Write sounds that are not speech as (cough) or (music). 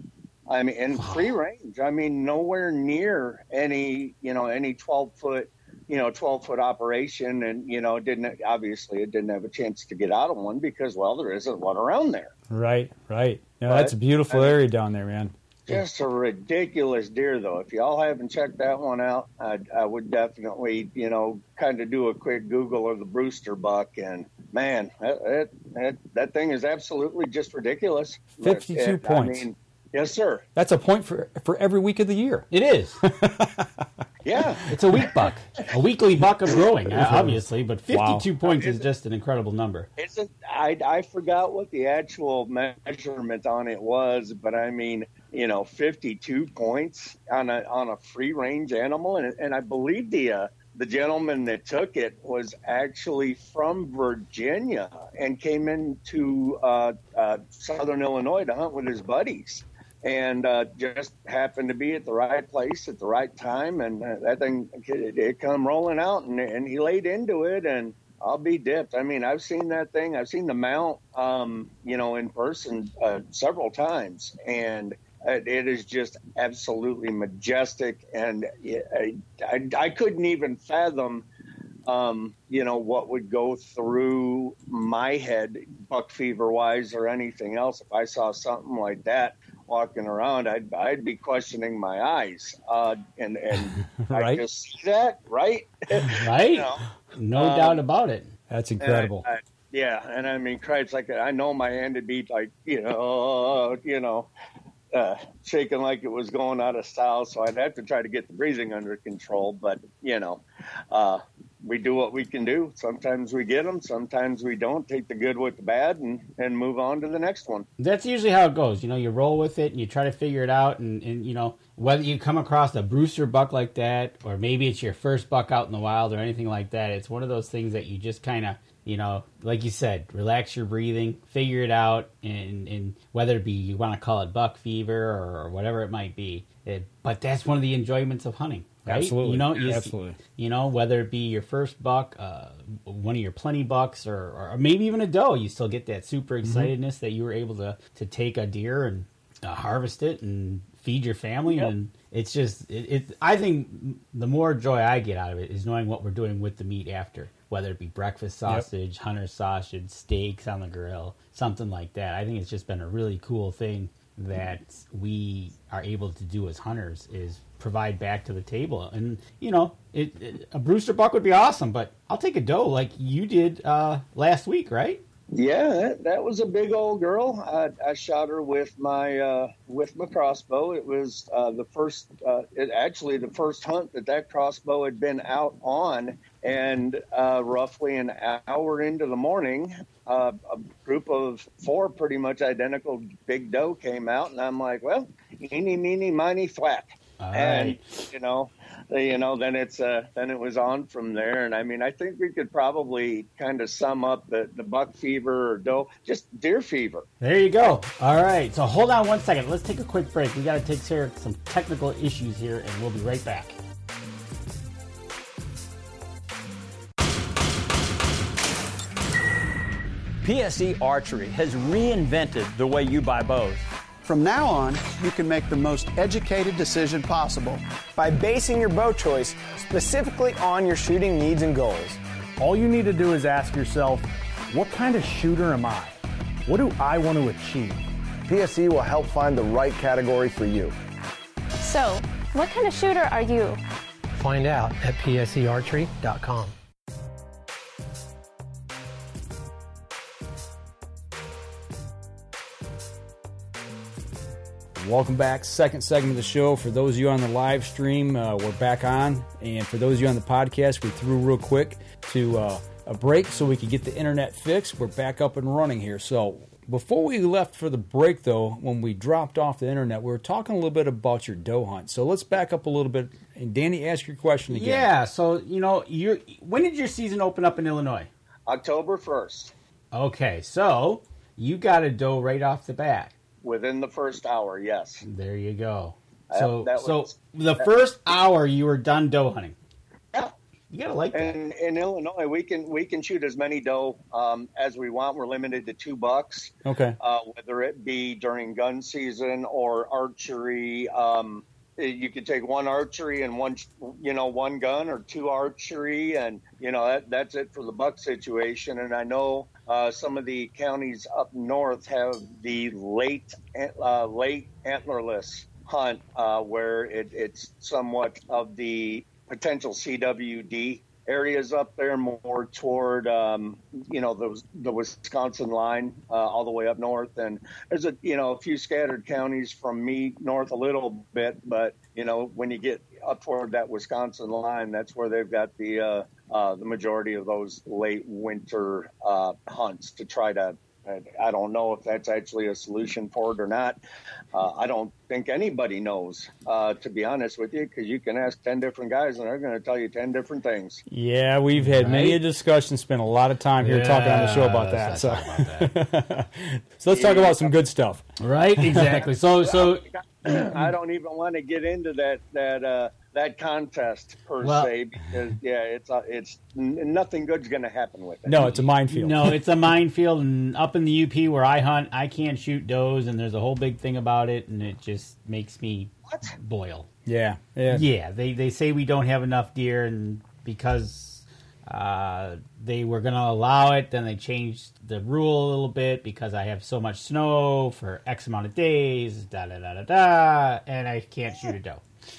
I mean, in free range. I mean, nowhere near any you know any 12 foot you know 12 foot operation, and you know didn't obviously it didn't have a chance to get out of one because well there isn't one around there. Right, right. No, But- that's a beautiful area down there, man. Just a ridiculous deer, though. If y'all haven't checked that one out, I, I would definitely, you know, kind of do a quick Google of the Brewster buck. And man, that that, that, that thing is absolutely just ridiculous. 52 It- I points. mean, yes, sir. That's a point for for every week of the year. It is. (laughs) Yeah, It's a week buck, a weekly buck of growing, (laughs) obviously, but 52 Wow. points is just an incredible number. Isn't I I forgot what the actual measurement on it was, but I mean, you know, 52 points on a on a free range animal, and and I believe the uh, the gentleman that took it was actually from Virginia and came into uh, uh, Southern Illinois to hunt with his buddies. And uh, just happened to be at the right place at the right time, and uh, that thing it, it come rolling out, and, and he laid into it, and I'll be dipped. I mean, I've seen that thing. I've seen the mount, um, you know, in person uh, several times, and it, it is just absolutely majestic. And I, I, I couldn't even fathom, um, you know, what would go through my head, buck fever wise, or anything else. If I saw something like that walking around, I'd, I'd be questioning my eyes. Uh, and and (laughs) I Right. just see that, right? (laughs) Right? You know? No Um, doubt about it. That's I- incredible. I- yeah, and I mean, Christ, like I know my hand would be like, you know, (laughs) you know, uh, shaking like it was going out of style. So I'd have to try to get the breathing under control. But you know, uh, we do what we can do. Sometimes we get them, sometimes we don't. Take the good with the bad, and and move on to the next one. That's usually how it goes. You know, you roll with it and you try to figure it out. And, and you know, whether you come across a Brewster buck like that, or maybe it's your first buck out in the wild or anything like that, it's one of those things that you just kind of, you know, like you said, relax your breathing, figure it out, and, and whether it be you want to call it buck fever or, whatever it might be. It, but that's one of the enjoyments of hunting. Right? Absolutely. You know, you, Absolutely. You know, whether it be your first buck, uh, one of your plenty bucks, or, or maybe even a doe, you still get that super Mm-hmm. excitedness that you were able to, to take a deer and uh, harvest it and feed your family. Yep. And it's just, it, it. I think the more joy I get out of it is knowing what we're doing with the meat after, whether it be breakfast Yep. sausage, hunter sausage, steaks on the grill, something like that. I think it's just been a really cool thing that we are able to do as hunters is provide back to the table. And you know, it, it, a Brewster buck would be awesome, but I'll take a doe like you did uh, last week, right? Yeah, that, that was a big old girl. I, I shot her with my uh, with my crossbow. It was uh, the first, uh, it actually the first hunt that that crossbow had been out on, and uh, roughly an hour into the morning, uh, a group of four pretty much identical big doe came out, and I'm like, well, eeny, meeny, miny, thwack. All and right. you know, you know, then it's uh, then it was on from there. And I mean, I think we could probably kind of sum up the the buck fever or doe, just deer fever. There you go. All right. So hold on one second. Let's take a quick break. We got to take care of some technical issues here, and we'll be right back. PSE Archery has reinvented the way you buy bows. From now on, you can make the most educated decision possible. by basing your bow choice specifically on your shooting needs and goals. All you need to do is ask yourself, what kind of shooter am I? What do I want to achieve? PSE will help find the right category for you. So, what kind of shooter are you? Find out at psearchery.com. Welcome back. Second segment of the show. For those of you on the live stream, uh, we're back on. And for those of you on the podcast, we threw real quick to uh, a break so we could get the internet fixed. We're back up and running here. So before we left for the break, though, when we dropped off the internet, we were talking a little bit about your doe hunt. So let's back up a little bit. And Danny, ask your question again. Yeah. So you know, you when did your season open up in Illinois? October first, Okay. So you got a doe right off the bat. Within the first hour, yes. There you go. So that so was- the first hour you were done doe hunting. Yeah. You gotta like that. And in Illinois, we can we can shoot as many doe um, as we want. We're limited to two bucks. Okay. uh, whether it be during gun season or archery. Um, you could take one archery and one, you know, one gun or two archery, and you know that that's it for the buck situation. And I know uh, some of the counties up north have the late uh, late antlerless hunt uh, where it, it's somewhat of the potential CWD areas up there more toward um, you know the the Wisconsin line uh, all the way up north and there's a you know a few scattered counties from me north a little bit but you know when you get up toward that Wisconsin line. That's where they've got the uh, uh, the majority of those late winter uh, hunts to try to. I don't know if that's actually a solution for it or not. Uh, I don't think anybody knows, uh, to be honest with you, because you can ask 10 different guys and they're going to tell you 10 different things. Yeah, we've had many a discussion, spent a lot of time here talking on the show about that. So, let's talk about (laughs) so let's talk about some good stuff. Right, exactly. So, so I don't even want to get into that that uh, that contest per Well- se because yeah, it's uh, it's n- nothing good's going to happen with it. No, it's a minefield. No, it's a minefield, and up in the UP where I hunt, I can't shoot does, and there's a whole big thing about it, and it just makes me boil. Yeah, yeah, Yeah, they they say we don't have enough deer, and because uh, they were going to allow it, then they changed the rule a little bit because I have so much snow for X amount of days, da da da da da, and I can't shoot a doe.